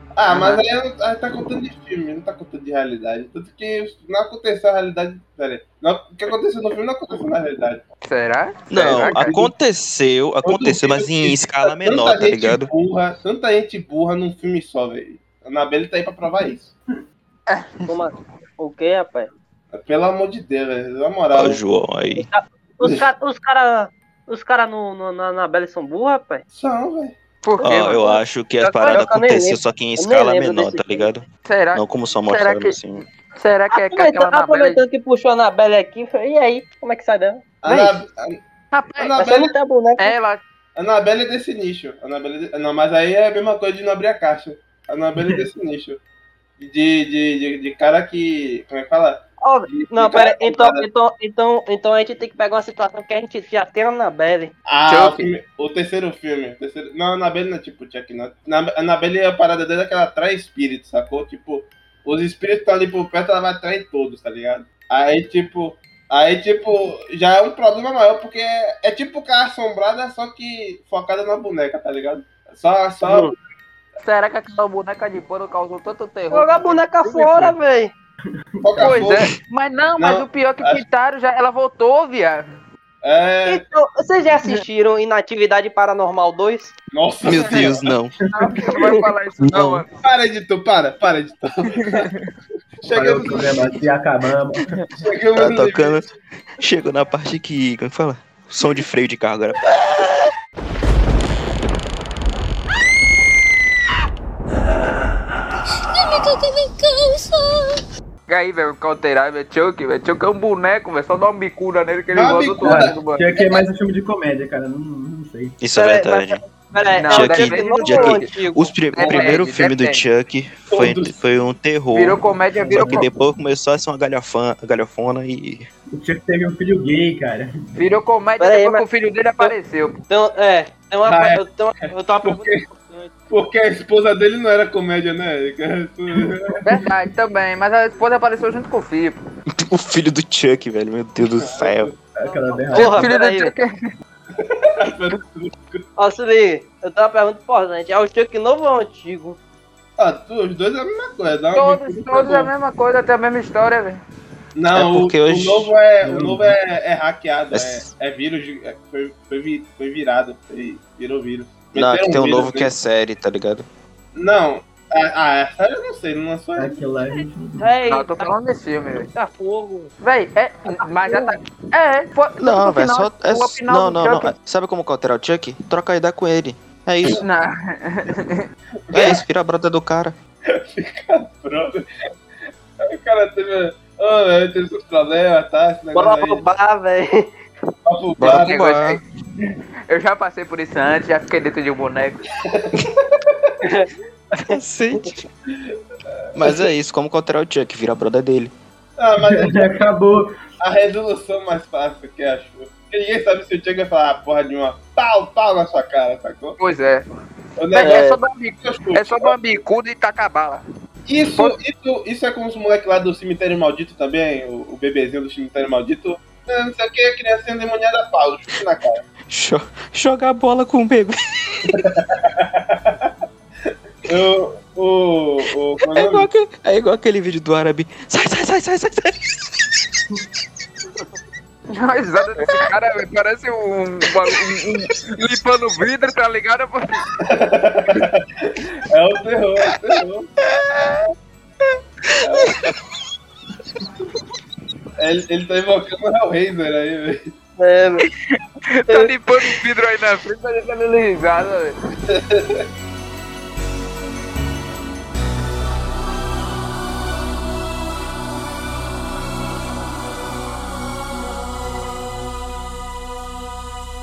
Ah, mas aí, eu- aí tá contando de filme, não tá contando de realidade. Tanto que não aconteceu a realidade. Pera aí. Não- o que aconteceu no filme não aconteceu na realidade. Será? Não, Será, cara? aconteceu, aconteceu, duvido mas em que escala menor, tanta tá gente ligado? Burra, tanta gente burra num filme só, velho. A Anabelle tá aí pra provar isso. Como assim? O que, rapaz? Pelo amor de Deus, velho. Na moral. Ó, o João aí. Os caras. Os cara, os cara no, no- na, na Bela são burros, rapaz. São, velho. Por Ó, quê? mano? Ah, eu acho que a Eu- parada eu nem aconteceu lembro. só que em nem escala lembro menor, desse tá filme. ligado? Será, Não como só mostraram que- assim. será que é que aquela Aproveitando, Anabelle... aproveitando que puxou a Anabelle aqui, e aí? Como é que sai dela? A Ana- Rapaz, Ana- Mas só não tem a né? boneca. ela... a Anabelle é desse nicho. A Anabelle é de- Não, mas aí é a mesma coisa de não abrir a caixa. A Anabelle é desse nicho. De, de, de, de cara que. Como é que fala? Ó, De- de Não, cara pera, que- é então, então, então, então a gente tem que pegar uma situação que a gente já tem a Annabelle. Ah, o, Chuck. filme- o terceiro filme. o terceiro- Não, a Anabelle não é tipo Chuck, não. Na- A Anabelle é a parada dela que ela atrai espírito, sacou? Tipo, os espíritos estão ali por perto, ela vai atrair todos, tá ligado? Aí, tipo. Aí, tipo, já é um problema maior, porque é, é tipo cara assombrada, só que focada na boneca, tá ligado? Só, só Será que aquela boneca de pano causou tanto terror? Joga a boneca fora, velho. foca Pois fogo. é. Mas não, mas Não, o pior é que acho- pintaram já. Ela voltou, viado. É, Então, vocês já assistiram Inatividade Paranormal 2? Nossa, Meu Deus, não. Não vai falar isso não, Não. mano. para editor, para, para editor. Valeu, chegamos, programa, se acabamos. chegamos Tá no- tocando. Chegou na parte que. Como é que fala? Som de freio de carro agora. Aí, velho, o Calteirai, velho, Chuck, velho, Chuck é um boneco, velho, só dá uma bicuda nele que ele Dá uma volta do outro bicuda. lado do banco. Tinha que é mais um filme de comédia, cara. Não, não sei. Isso é Pera aí, verdade. Peraí, Não, é o Chuck, Chuck novo Chuck. ou antigo? Os pri- o Depende, primeiro filme do depende. Chuck foi, Todos. foi um terror. Virou comédia, virou, Só que depois começou a ser uma galhofã, galhofona e. Tinha que ter um filho gay, cara. virou comédia Pera aí, depois mas- que o filho dele apareceu. Então, é, tem uma, Ah, é. eu tenho uma, eu tenho uma pergunta Porque- importante. Porque a esposa dele não era comédia, né? Verdade, também, mas a esposa apareceu junto com o filho. pô. O filho do Chuck, velho. Meu Deus do céu. Aquela derrota. Porra, o filho peraí. do Chuck. é Ó, se liga, eu tenho uma pergunta importante. É o Chuck novo ou antigo? Ah, tu, os dois é a mesma coisa. dá uma Todos, bicuda, todos é tá a bom. mesma coisa, tem a mesma história, velho. Não, É porque o, hoje- Hum. o novo é, o novo é, é hackeado, é, Mas- é vírus, de- é- foi, foi, vi- foi virado, foi, virou vírus. Não, Meteram que tem um vírus né? novo que é nele. série, tá ligado? Não, ah, ah, essa eu não sei, não lançou ainda. Aquela a gente não- Ei, Não, eu tô falando desse filme, velho. tá fogo. Véi, é. Mas já tá. É, foi. Não, no velho, final- só. é o s- final não, do não, não. Chuck- Sabe como alterar o Chuck? Troca ideia com ele. É isso. Não. É isso, vira a brother do cara. Pronto. Aí o cara teve, ah, eu teve seus problemas, tá, esse negócio Bora aí, tá roubar, velho. papo Bora bato. pro negócio bar. Eu já passei por isso antes, já fiquei dentro de um boneco. Cacete. Mas é isso, como alterar o Chuck? Vira a brother dele. Ah, mas Acabou. a resolução mais fácil que acho. Porque Ninguém sabe se o Chuck vai falar ah, porra de uma pau, pau na sua cara, sacou? Pois é. O Véi, negócio é só dar uma bicu- é que eu é só dar uma bicuda e tacar bala. Isso, isso, isso é como os moleques lá do cemitério maldito também, o, o bebezinho do cemitério maldito. Ah, Não, não sei o que, a criança endemoniada Paulo, chute na cara. Jo- Jogar bola com o bebê. Eu, o. o, como É é o igual, nome? aque- é igual aquele vídeo do árabe. Sai, sai, sai, sai, sai, sai. A risada desse cara velho, parece um, um, um- um- limpando o vidro, tá ligado? É o terror, é o terror. É, ele, ele tá invocando o Hellraiser aí, velho. É, velho. Tá limpando o vidro aí na frente, tá dando risada, velho.